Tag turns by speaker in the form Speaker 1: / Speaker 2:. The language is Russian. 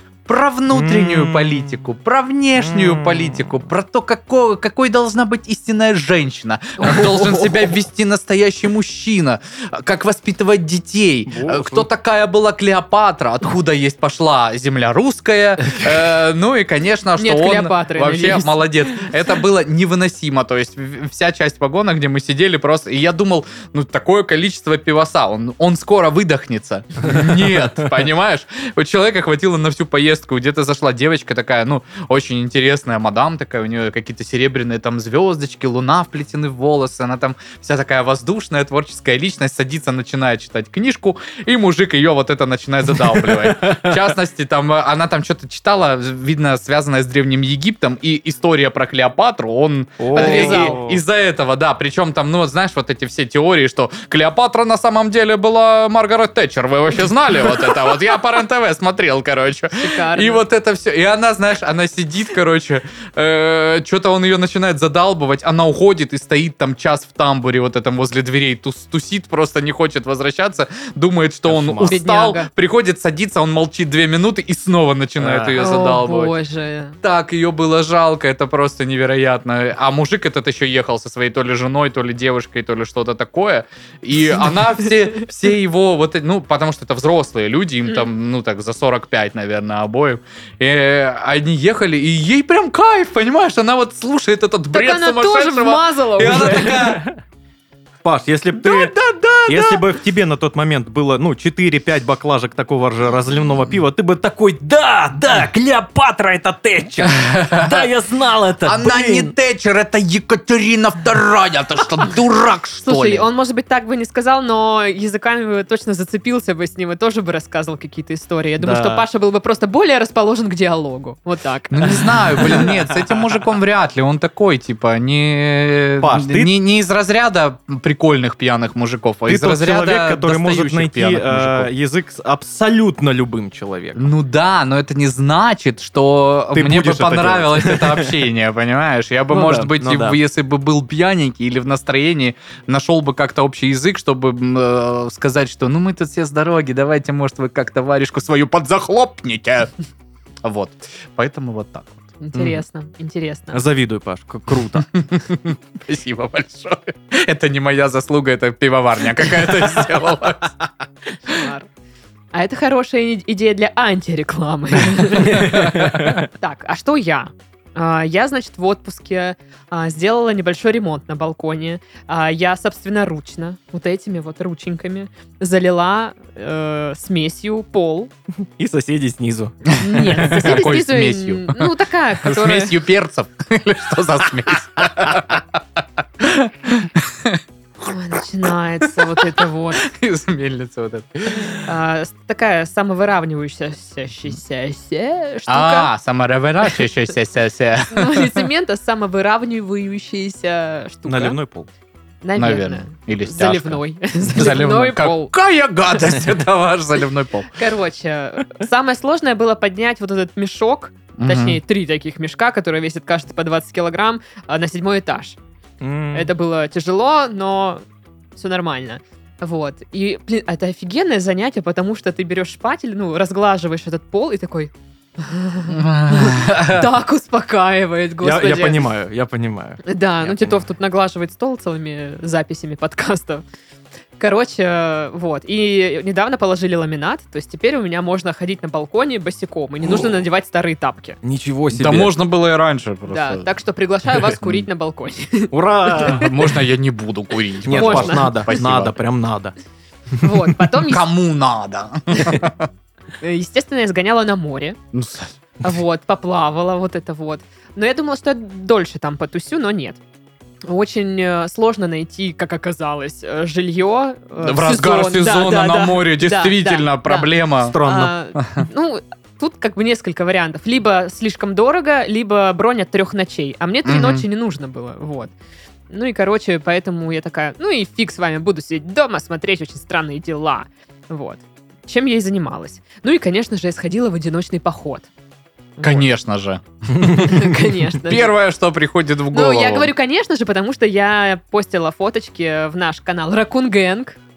Speaker 1: Про внутреннюю
Speaker 2: М.
Speaker 1: политику, про внешнюю
Speaker 2: М.
Speaker 1: политику, про то, какого- какой должна быть истинная женщина, как должен себя вести настоящий мужчина, как воспитывать детей,
Speaker 2: Боже.
Speaker 1: кто такая была Клеопатра, откуда есть пошла земля русская, э, ну и, конечно, что
Speaker 3: Нет
Speaker 1: он
Speaker 3: Клеопатры, ну,
Speaker 1: вообще
Speaker 3: надеюсь.
Speaker 1: молодец. Это было невыносимо, то есть в- вся часть вагона, где мы сидели просто, и я думал, ну такое количество пивоса, он, он скоро выдохнется. Нет, понимаешь? У человека хватило на всю поездку, где-то зашла девочка такая, ну, очень интересная мадам такая, у нее какие-то серебряные там звездочки, луна вплетены в волосы, она там вся такая воздушная, творческая личность, садится, начинает читать книжку, и мужик ее вот это начинает задалбливать. В частности, там, э, она там что-то читала, видно, связанное с Древним Египтом, и история про Клеопатру, он
Speaker 3: Подрезал.
Speaker 1: и- Из-за этого, да. Причем там, ну, знаешь, вот эти все теории, что Клеопатра на самом деле была Маргарет Тэтчер. Вы вообще знали вот это? Вот я по РЕН-ТВ смотрел, короче.
Speaker 3: Шикарно.
Speaker 1: И вот это все. И она, знаешь, она сидит, короче, что-то он ее начинает задалбывать, она уходит и стоит там час в тамбуре вот этом возле дверей, тус- тусит, просто не хочет возвращаться, думает, что он
Speaker 2: Кошмар.
Speaker 1: устал,
Speaker 3: Бедняга.
Speaker 1: приходит, садится, он молчит две минуты и снова начинает
Speaker 2: А.
Speaker 1: ее
Speaker 3: О,
Speaker 1: задалбывать
Speaker 3: боже.
Speaker 1: так ее было жалко, это просто невероятно. А мужик этот еще ехал со своей то ли женой, то ли девушкой, то ли что-то такое. И она все, все его, вот, э- ну, потому что это взрослые люди, им там, ну, так, за 45, наверное, обоим. И они ехали, и ей прям кайф, понимаешь? Она вот слушает этот бред
Speaker 3: так она тоже
Speaker 1: сумасшедшего.
Speaker 3: вмазала
Speaker 1: И она
Speaker 3: уже.
Speaker 1: такая,
Speaker 2: Паш, если бы ты... Если бы в тебе на тот момент было, ну, 4-5 баклажек такого же разливного пива, ты бы такой, да, да, Клеопатра это Тэтчер. Да, я знал это.
Speaker 1: она не
Speaker 2: блин».
Speaker 1: Тэтчер, это Екатерина Вторая. Ты что, дурак, что
Speaker 3: Слушай,
Speaker 1: ли?
Speaker 3: он, может быть, так бы не сказал, но языками бы точно зацепился бы с ним и тоже бы рассказывал какие-то истории. Я думаю,
Speaker 2: Да.
Speaker 3: что Паша был бы просто более расположен к диалогу. Вот так.
Speaker 1: Ну не знаю, блин, нет, с этим мужиком вряд ли. Он такой, типа, не,
Speaker 2: Паш, ты-
Speaker 1: не, не из разряда прикольных пьяных мужиков, а
Speaker 2: Ты
Speaker 1: из
Speaker 2: тот
Speaker 1: разряда
Speaker 2: человек, который может
Speaker 1: достающих
Speaker 2: найти
Speaker 1: пьяных
Speaker 2: э,
Speaker 1: мужиков.
Speaker 2: язык с абсолютно любым человеком.
Speaker 1: Ну да, но это не значит, что
Speaker 2: Ты
Speaker 1: мне бы
Speaker 2: будешь это
Speaker 1: понравилось это общение, понимаешь? Я бы,
Speaker 2: Ну
Speaker 1: может
Speaker 2: да,
Speaker 1: быть,
Speaker 2: ну
Speaker 1: и-
Speaker 2: да.
Speaker 1: если бы был пьяненький или в настроении, нашел бы как-то общий язык, чтобы м, э, сказать, что ну мы тут все с дороги, давайте, может, вы как-то варежку свою подзахлопните. Вот. Поэтому вот так. вот.
Speaker 3: Интересно, интересно.
Speaker 2: Завидую, Паш, к- круто.
Speaker 1: Спасибо большое. Это не моя заслуга, это пивоварня какая-то сделала.
Speaker 3: Кошмар. А это хорошая и- идея для антирекламы. Так, а что я? А, Я, значит, в отпуске а, сделала небольшой ремонт на балконе. А, Я собственноручно, вот этими вот рученьками, залила э, смесью пол.
Speaker 2: И соседи снизу.
Speaker 3: Нет, ну, соседи
Speaker 1: Какой
Speaker 3: снизу, м,
Speaker 1: смесью?
Speaker 3: Ну, такая, которая...
Speaker 1: Смесью перцев. Или что за смесь?
Speaker 3: Ой, начинается вот это вот.
Speaker 1: Из мельницы вот эта.
Speaker 3: А, с- Такая самовыравнивающаяся штука.
Speaker 1: А, самореверачивающаяся.
Speaker 3: Ну, не цемент, а самовыравнивающаяся штука.
Speaker 2: Наливной пол.
Speaker 1: Наверное.
Speaker 3: Наверное.
Speaker 1: Или стяжка.
Speaker 3: Заливной. Заливной пол.
Speaker 1: Какая гадость это ваш заливной пол.
Speaker 3: Короче, самое сложное было поднять вот этот мешок, точнее, три таких мешка, которые весят, кажется, по 20 килограмм, а, на седьмой этаж. Это было тяжело, но все нормально. Вот. И, блин, это офигенное занятие, потому что ты берешь шпатель, ну, разглаживаешь этот пол и такой... Так успокаивает,
Speaker 2: Я
Speaker 3: господи.
Speaker 2: я понимаю, я понимаю.
Speaker 3: Да,
Speaker 2: Я
Speaker 3: ну Титов тут наглаживает стол целыми записями подкастов. Короче, э, вот. И недавно положили ламинат, то есть теперь у меня можно ходить на балконе босиком, и не нужно
Speaker 2: О.
Speaker 3: надевать старые тапки.
Speaker 2: Ничего себе.
Speaker 1: Да можно было и раньше
Speaker 3: Да,
Speaker 1: просто.
Speaker 3: так что приглашаю вас курить на балконе.
Speaker 2: Ура!
Speaker 1: Можно я не буду курить?
Speaker 2: Нет,
Speaker 3: Можно.
Speaker 2: Типа, Паш, надо,
Speaker 1: Спасибо.
Speaker 2: надо, прям надо.
Speaker 3: Вот, потом,
Speaker 1: Кому надо?
Speaker 3: е- естественно, я сгоняла на море.
Speaker 1: Ну, с-
Speaker 3: Вот, поплавала, вот это вот. Но я думала, что я дольше там потусю, но нет. Очень э, сложно найти, как оказалось, э, жилье. э,
Speaker 1: В разгар
Speaker 3: сезон. Да,
Speaker 1: сезона
Speaker 3: да,
Speaker 1: на
Speaker 3: да.
Speaker 1: море
Speaker 3: да,
Speaker 1: действительно
Speaker 3: да.
Speaker 1: проблема.
Speaker 2: Странно.
Speaker 3: А, ну, тут как бы несколько вариантов. Либо слишком дорого, либо бронь от трех ночей. А мне три
Speaker 1: Мгм.
Speaker 3: ночи не нужно было, вот. Ну и, короче, поэтому я такая, ну и фиг с вами, буду сидеть дома, смотреть очень странные дела. Вот. Чем я и занималась. Ну и, конечно же, я сходила в одиночный поход. Вот.
Speaker 1: А, Конечно же.
Speaker 3: Конечно. же.
Speaker 1: Первое, что приходит в
Speaker 3: Ну,
Speaker 1: голову.
Speaker 3: я говорю, конечно же, потому что я постила фоточки в наш канал Ракун Гэнг,